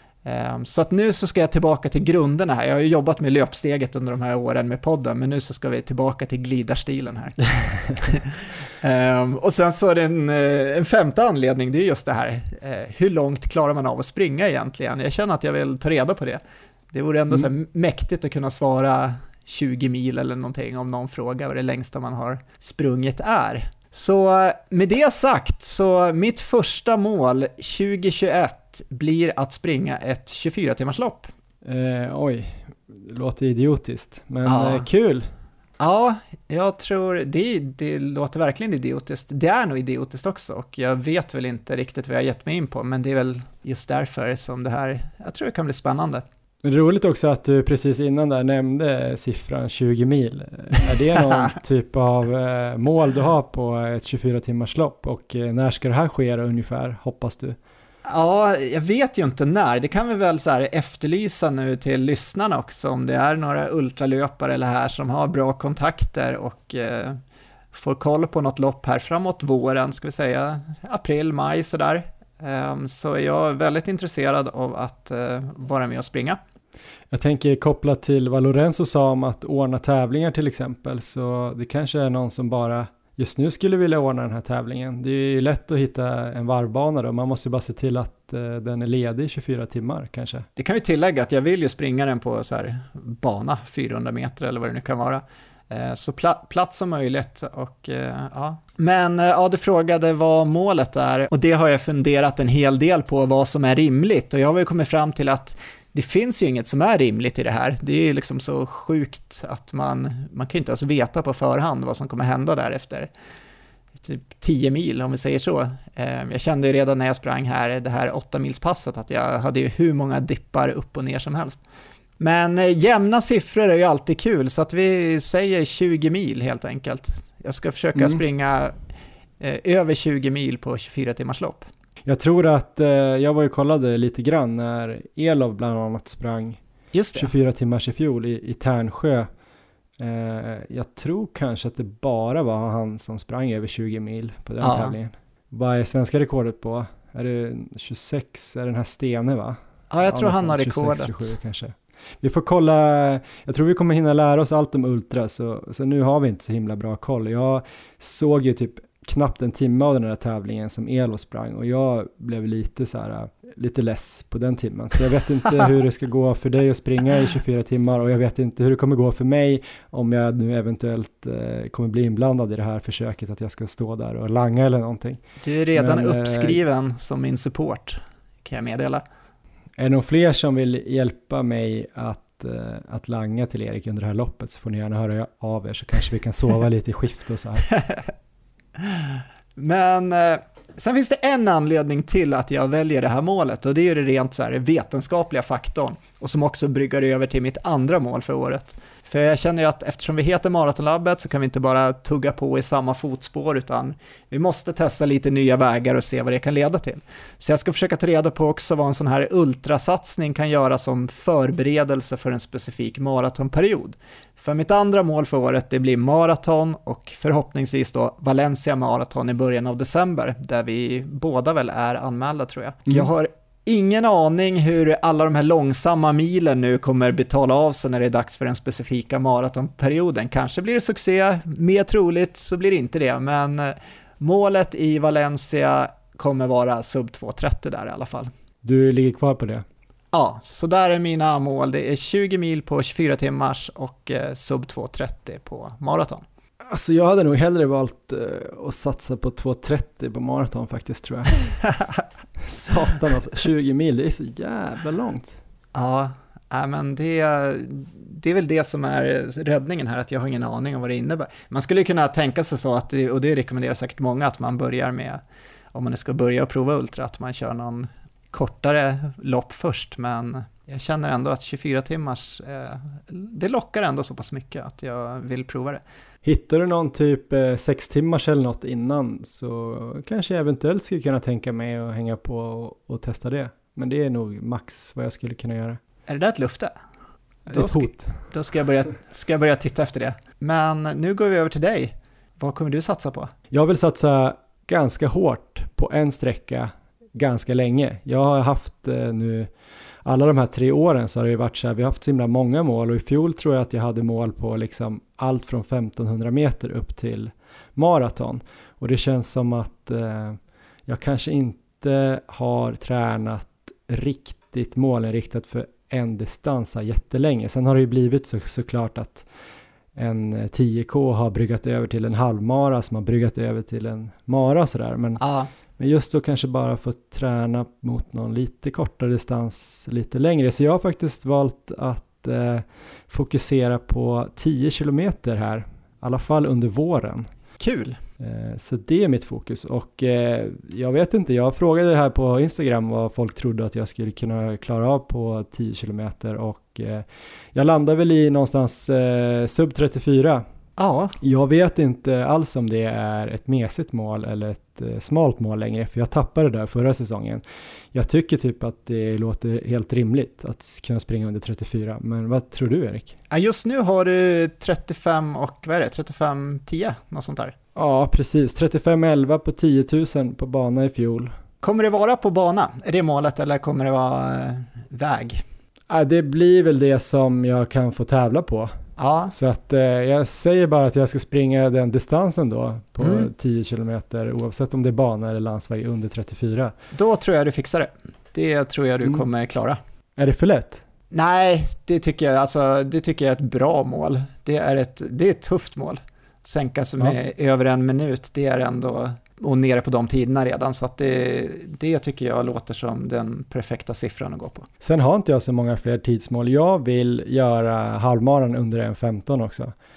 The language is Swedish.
Ehm, så att nu så ska jag tillbaka till grunderna här. Jag har ju jobbat med löpsteget under de här åren med podden, men nu så ska vi tillbaka till glidarstilen här. Ehm, och sen så är det en, eh, en femte anledning, det är just det här, eh, hur långt klarar man av att springa egentligen? Jag känner att jag vill ta reda på det. Det vore ändå mm. så mäktigt att kunna svara 20 mil eller någonting om någon frågar vad det längsta man har sprungit är. Så med det sagt, så mitt första mål 2021 blir att springa ett 24-timmarslopp. Eh, oj, det låter idiotiskt, men ja. eh, kul. Ja, jag tror det, det låter verkligen idiotiskt. Det är nog idiotiskt också och jag vet väl inte riktigt vad jag gett mig in på, men det är väl just därför som det här, jag tror det kan bli spännande. Det är roligt också att du precis innan där nämnde siffran 20 mil. Är det någon typ av eh, mål du har på ett 24 timmars lopp och eh, när ska det här ske ungefär, hoppas du? Ja, jag vet ju inte när. Det kan vi väl så här efterlysa nu till lyssnarna också, om det är några ultralöpare eller här som har bra kontakter och eh, får koll på något lopp här framåt våren, ska vi säga april, maj sådär. Så är jag väldigt intresserad av att vara med och springa. Jag tänker kopplat till vad Lorenzo sa om att ordna tävlingar till exempel, så det kanske är någon som bara just nu skulle vilja ordna den här tävlingen. Det är ju lätt att hitta en varvbana då, man måste bara se till att eh, den är ledig 24 timmar kanske. Det kan vi tillägga att jag vill ju springa den på så här bana, 400 meter eller vad det nu kan vara. Eh, så pla platt som möjligt och eh, ja. Men ja, du frågade vad målet är och det har jag funderat en hel del på vad som är rimligt och jag har väl kommit fram till att det finns ju inget som är rimligt i det här. Det är liksom så sjukt att man, man kan ju inte ens veta på förhand vad som kommer hända därefter. Typ 10 mil om vi säger så. Jag kände ju redan när jag sprang här, det här 8 milspasset att jag hade ju hur många dippar upp och ner som helst. Men jämna siffror är ju alltid kul, så att vi säger 20 mil helt enkelt. Jag ska försöka mm. springa eh, över 20 mil på 24 timmars lopp. Jag tror att, eh, jag var ju kollade lite grann när Elov bland annat sprang 24 timmars i fjol i, i Tärnsjö. Eh, jag tror kanske att det bara var han som sprang över 20 mil på den ja. tävlingen. Vad är svenska rekordet på? Är det 26? Är det den här Stene va? Ja, jag tror han har rekordet. 26, 27 kanske. Vi får kolla, jag tror vi kommer hinna lära oss allt om Ultra, så, så nu har vi inte så himla bra koll. Jag såg ju typ knappt en timme av den här tävlingen som Elo sprang och jag blev lite så här, lite less på den timmen. Så jag vet inte hur det ska gå för dig att springa i 24 timmar och jag vet inte hur det kommer gå för mig om jag nu eventuellt eh, kommer bli inblandad i det här försöket att jag ska stå där och langa eller någonting. Du är redan Men, eh, uppskriven eh, som min support, kan jag meddela. Är det någon fler som vill hjälpa mig att, uh, att langa till Erik under det här loppet så får ni gärna höra av er så kanske vi kan sova lite i skift och så här. Men eh, sen finns det en anledning till att jag väljer det här målet och det är ju det rent så här vetenskapliga faktorn och som också bryggar över till mitt andra mål för året. För jag känner ju att eftersom vi heter Maratonlabbet så kan vi inte bara tugga på i samma fotspår utan vi måste testa lite nya vägar och se vad det kan leda till. Så jag ska försöka ta reda på också vad en sån här ultrasatsning kan göra som förberedelse för en specifik maratonperiod. För mitt andra mål för året det blir maraton och förhoppningsvis då Valencia Marathon i början av december där vi båda väl är anmälda tror jag. Mm. Jag har ingen aning hur alla de här långsamma milen nu kommer betala av sig när det är dags för den specifika maratonperioden. Kanske blir det succé, mer troligt så blir det inte det, men eh, målet i Valencia kommer vara sub 2.30 där i alla fall. Du ligger kvar på det? Ja, så där är mina mål. Det är 20 mil på 24 timmars och eh, sub 2.30 på maraton. Alltså jag hade nog hellre valt uh, att satsa på 2.30 på maraton faktiskt tror jag. Satan alltså, 20 mil, det är så jävla långt. Ja, äh, men det, det är väl det som är räddningen här, att jag har ingen aning om vad det innebär. Man skulle kunna tänka sig så, att, och det rekommenderar säkert många, att man börjar med, om man nu ska börja prova Ultra, att man kör någon kortare lopp först, men jag känner ändå att 24 timmars, eh, det lockar ändå så pass mycket att jag vill prova det. Hittar du någon typ eh, sex timmars eller något innan så kanske jag eventuellt skulle kunna tänka mig att hänga på och, och, testa det. Men det är nog max vad jag skulle kunna göra. Är det där ett löfte? Då ett hot. Ska, då ska jag, börja, ska jag börja titta efter det. Men nu går vi över till dig. Vad kommer du satsa på? Jag vill satsa ganska hårt på en sträcka ganska länge. Jag har haft eh, nu alla de här tre åren så har det ju varit så här, vi har haft så himla många mål och i fjol tror jag att jag hade mål på liksom allt från 1500 meter upp till maraton. Och det känns som att eh, jag kanske inte har tränat riktigt målinriktat för en distans jättelänge. Sen har det ju blivit så, såklart att en 10K har bryggat över till en halvmara som har bryggat över till en mara sådär. Men ah. Men just då kanske bara få träna mot någon lite kortare distans lite längre. Så jag har faktiskt valt att eh, fokusera på 10 kilometer här alla fall under våren. Kul! Eh, så det är mitt fokus och eh, jag vet inte, jag frågade här på Instagram vad folk trodde att jag skulle kunna klara av på 10 kilometer och eh, jag landar väl i någonstans sub 34. Ja. Jag vet inte alls om det är ett mesigt mål eller ett smalt mål längre, för jag tappade det där förra säsongen. Jag tycker typ att det låter helt rimligt att kunna springa under 34, men vad tror du Erik? Just nu har du 35 och vad är det, 35-10, något sånt där. Ja, precis. 35-11 på 10 000 på bana i fjol. Kommer det vara på bana? Är det målet eller kommer det vara eh, väg? Det blir väl det som jag kan få tävla på. Ja. Så att eh, jag säger bara att jag ska springa den distansen då på mm. 10 kilometer oavsett om det är bana eller landsväg under 34. Då tror jag du fixar det. Det tror jag du mm. kommer klara. Är det för lätt? Nej, det tycker jag, alltså, det tycker jag är ett bra mål. Det är ett, det är ett tufft mål sänka med ja. över en minut, det är ändå, och nere på de tiderna redan, så att det, det tycker jag låter som den perfekta siffran att gå på. Sen har inte jag så många fler tidsmål. Jag vill göra halvmaran under 1.15 också.